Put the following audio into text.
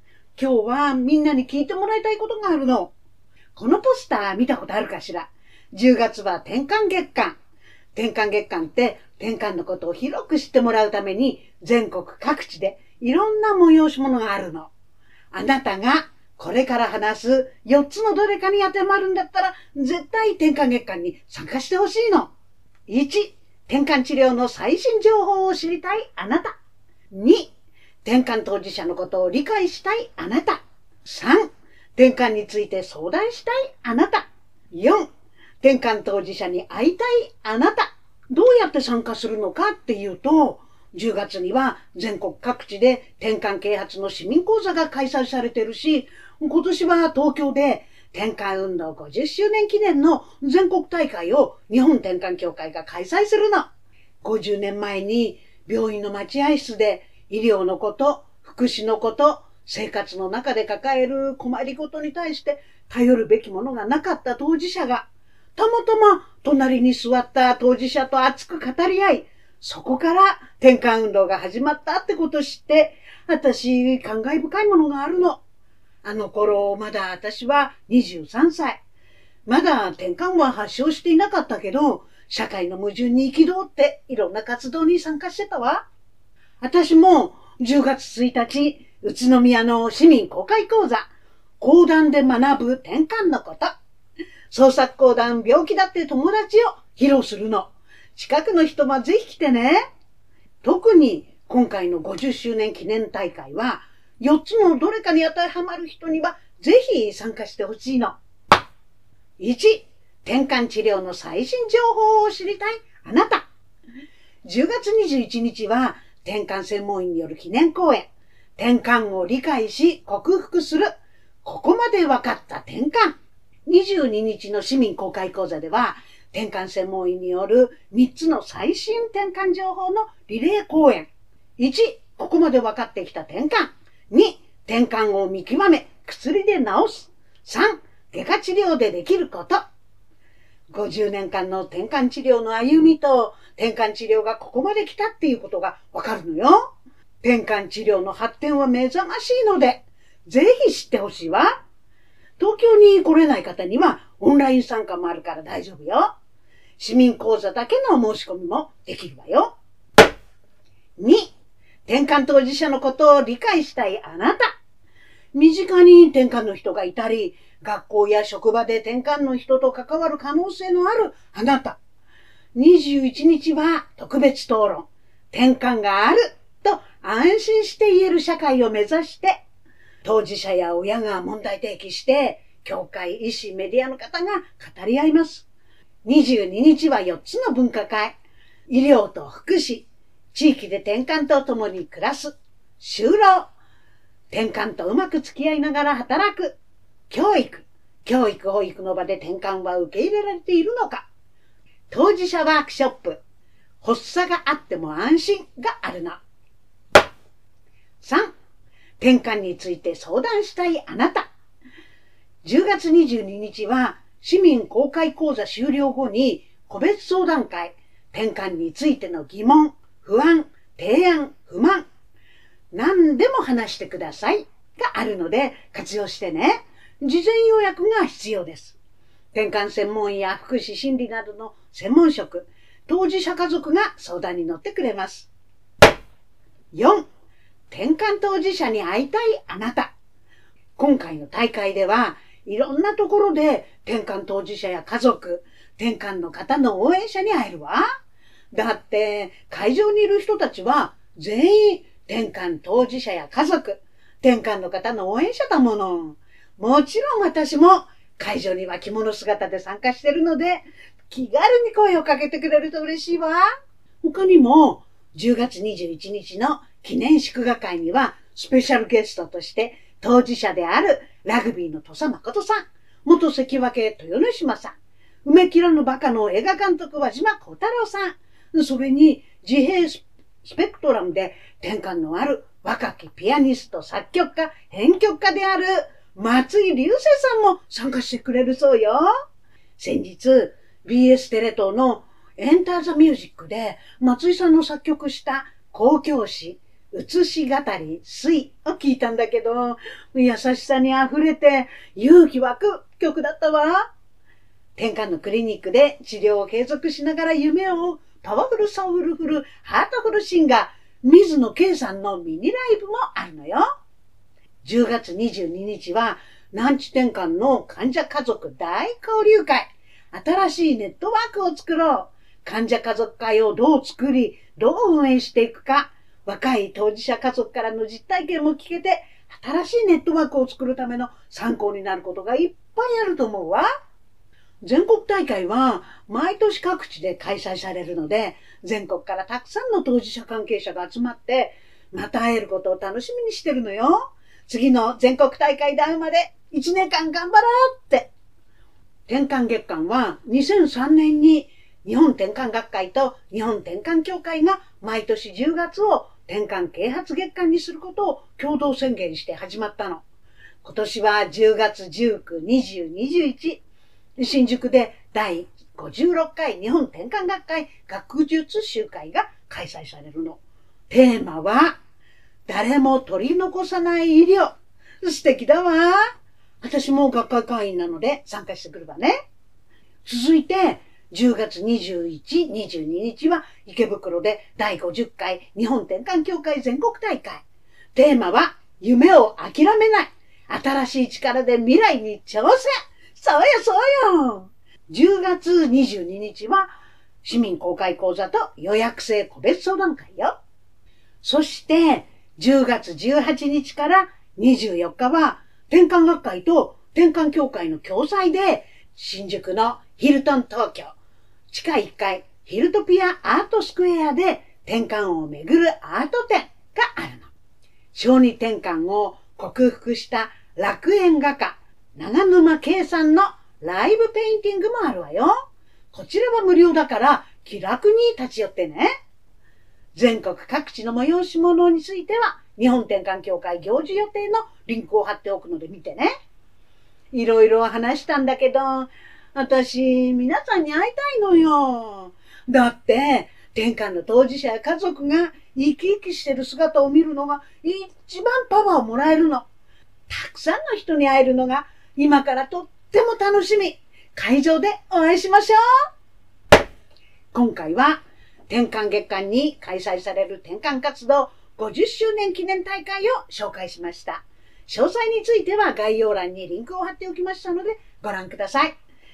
今日はみんなに聞いてもらいたいことがあるの。このポスター見たことあるかしら ?10 月は転換月間。転換月間って転換のことを広く知ってもらうために全国各地でいろんな催し物があるの。あなたがこれから話す4つのどれかに当てはまるんだったら絶対転換月間に参加してほしいの。1、転換治療の最新情報を知りたいあなた。2、転換当事者のことを理解したいあなた。3、転換について相談したいあなた。4、転換当事者に会いたいあなた。どうやって参加するのかっていうと、10月には全国各地で転換啓発の市民講座が開催されてるし、今年は東京で転換運動50周年記念の全国大会を日本転換協会が開催するの。50年前に病院の待合室で医療のこと、福祉のこと、生活の中で抱える困りごとに対して頼るべきものがなかった当事者が、たまたま隣に座った当事者と熱く語り合い、そこから転換運動が始まったってこと知って、私、感慨深いものがあるの。あの頃、まだ私は23歳。まだ転換は発症していなかったけど、社会の矛盾に憤っていろんな活動に参加してたわ。私も10月1日、宇都宮の市民公開講座、講談で学ぶ転換のこと。創作講談病気だって友達を披露するの。近くの人はぜひ来てね。特に今回の50周年記念大会は、4つのどれかに当てはまる人にはぜひ参加してほしいの。1、転換治療の最新情報を知りたいあなた。10月21日は転換専門医による記念講演。転換を理解し克服する。ここまで分かった転換。22日の市民公開講座では、転換専門医による3つの最新転換情報のリレー講演。1、ここまで分かってきた転換。2、転換を見極め、薬で治す。3、外科治療でできること。50年間の転換治療の歩みと、転換治療がここまで来たっていうことがわかるのよ。転換治療の発展は目覚ましいので、ぜひ知ってほしいわ。東京に来れない方にはオンライン参加もあるから大丈夫よ。市民講座だけの申し込みもできるわよ。2、転換当事者のことを理解したいあなた。身近に転換の人がいたり、学校や職場で転換の人と関わる可能性のあるあなた。21日は特別討論。転換があると安心して言える社会を目指して、当事者や親が問題提起して、教会、医師、メディアの方が語り合います。22日は4つの分科会。医療と福祉、地域で転換と共に暮らす、就労、転換とうまく付き合いながら働く、教育、教育保育の場で転換は受け入れられているのか、当事者ワークショップ、発作があっても安心があるの。3、転換について相談したいあなた。10月22日は市民公開講座終了後に個別相談会、転換についての疑問、不安、提案、不満、何でも話してくださいがあるので活用してね。事前予約が必要です。転換専門医や福祉心理などの専門職、当事者家族が相談に乗ってくれます。4、転換当事者に会いたいあなた。今回の大会では、いろんなところで転換当事者や家族、転換の方の応援者に会えるわ。だって、会場にいる人たちは全員転換当事者や家族、転換の方の応援者だもの。もちろん私も会場には着物姿で参加してるので、気軽に声をかけてくれると嬉しいわ。他にも、10月21日の記念祝賀会には、スペシャルゲストとして、当事者であるラグビーの土佐誠さん、元関脇豊ノ島さん、梅切らぬバカの映画監督和島小太郎さん、それに自閉ススペクトラムで転換のある若きピアニスト、作曲家、編曲家である松井流星さんも参加してくれるそうよ。先日、BS テレ東のエンターザミュージックで松井さんの作曲した公教師、写し語り、水を聞いたんだけど、優しさに溢れて勇気湧く曲だったわ。天下のクリニックで治療を継続しながら夢をパワフルソウルフルハートフルシンガー水野圭さんのミニライブもあるのよ。10月22日は南地天間の患者家族大交流会。新しいネットワークを作ろう。患者家族会をどう作り、どう運営していくか。若い当事者家族からの実体験も聞けて、新しいネットワークを作るための参考になることがいっぱいあると思うわ。全国大会は毎年各地で開催されるので、全国からたくさんの当事者関係者が集まって、また会えることを楽しみにしてるのよ。次の全国大会で会うまで1年間頑張ろうって。転換月間は2003年に日本転換学会と日本転換協会が毎年10月を転換啓発月間にすることを共同宣言して始まったの。今年は10月19、20、21、新宿で第56回日本転換学会学術集会が開催されるの。テーマは、誰も取り残さない医療。素敵だわ。私も学会会員なので参加してくるわね。続いて、10月21、22日は池袋で第50回日本転換協会全国大会。テーマは夢を諦めない。新しい力で未来に挑戦。そうよ、そうよ。10月22日は市民公開講座と予約制個別相談会よ。そして10月18日から24日は転換学会と転換協会の共催で新宿のヒルトン東京地下1階ヒルトピアアートスクエアで転換をめぐるアート展があるの。小児転換を克服した楽園画家長沼圭さんのライブペインティングもあるわよ。こちらは無料だから気楽に立ち寄ってね。全国各地の催し物については日本転換協会行事予定のリンクを貼っておくので見てね。いろいろ話したんだけど、私、皆さんに会いたいのよ。だって、転換の当事者や家族が生き生きしてる姿を見るのが一番パワーをもらえるの。たくさんの人に会えるのが今からとっても楽しみ。会場でお会いしましょう。今回は転換月間に開催される転換活動50周年記念大会を紹介しました。詳細については概要欄にリンクを貼っておきましたのでご覧ください。